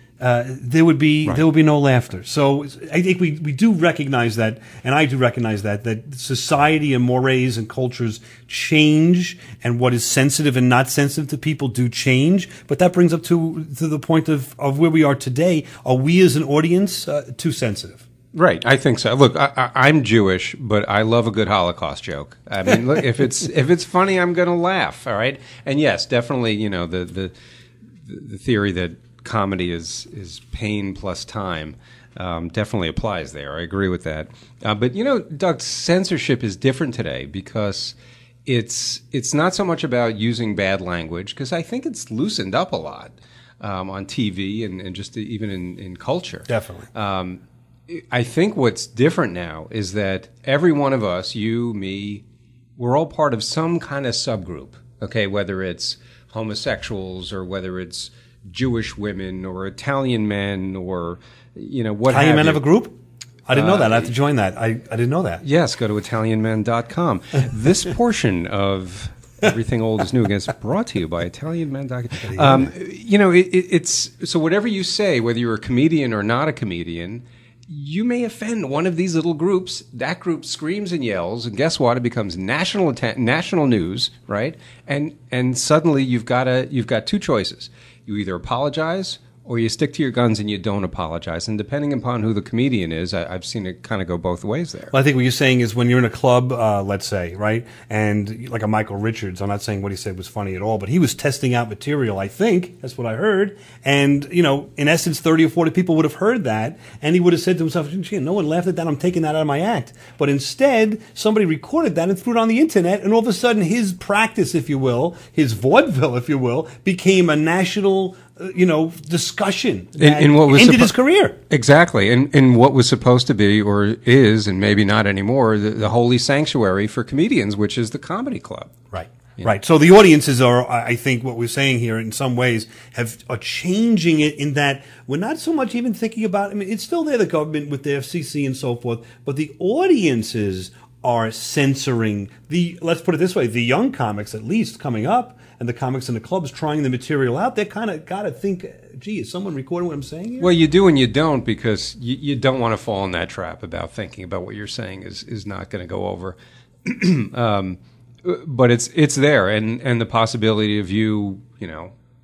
uh, there would be right. there would be no laughter. So I think we, we do recognize that, and I do recognize that that society and mores and cultures change, and what is sensitive and not sensitive to people do change. But that brings up to to the point of of where we are today. Are we as an audience uh, too sensitive? Right, I think so. Look, I, am Jewish, but I love a good Holocaust joke. I mean, look, if it's if it's funny, I'm going to laugh. All right, and yes, definitely, you know the the the theory that comedy is is pain plus time. Um, definitely applies there. I agree with that. Uh, but you know, Doug, censorship is different today because it's it's not so much about using bad language because I think it's loosened up a lot um, on TV and, and just even in, in culture. Definitely. Um, I think what's different now is that every one of us, you, me, we're all part of some kind of subgroup. Okay, whether it's homosexuals or whether it's Jewish women or Italian men or you know what Italian have men you. have a group. I didn't know that. I have to join that. I, I didn't know that. Yes, go to ItalianMen.com. this portion of Everything Old is New again is brought to you by ItalianMen.com. Um, you know, it, it, it's so whatever you say, whether you're a comedian or not a comedian, you may offend one of these little groups. That group screams and yells, and guess what? It becomes national atten- national news, right? And and suddenly you've got a you've got two choices you either apologize or you stick to your guns and you don't apologize. And depending upon who the comedian is, I, have seen it kind of go both ways there. Well, I think what you're saying is when you're in a club, uh, let's say, right, and like a Michael Richards, I'm not saying what he said was funny at all, but he was testing out material. I think that's what I heard, and you know, in essence, 30 or 40 people would have heard that, and he would have said to himself, "No one laughed at that. I'm taking that out of my act." But instead, somebody recorded that and threw it on the internet, and all of a sudden, his practice, if you will, his vaudeville, if you will, became a national you know, discussion in, in, what was ended suppo- his career. Exactly, and in, in what was supposed to be, or is, and maybe not anymore, the, the holy sanctuary for comedians, which is the comedy club. Right. Right. So the audiences are, I think, what we're saying here in some ways have are changing it in that we're not so much even thinking about. I mean, it's still there, the government with the FCC and so forth, but the audiences are censoring the. Let's put it this way: the young comics, at least, coming up and the comics and the clubs trying the material out, they kind of got to think, gee, is someone recording what I'm saying here? Well, you do and you don't because you, you don't want to fall in that trap about thinking about what you're saying is, is not going to go over. um, but it's it's there, and and the possibility of you, you know,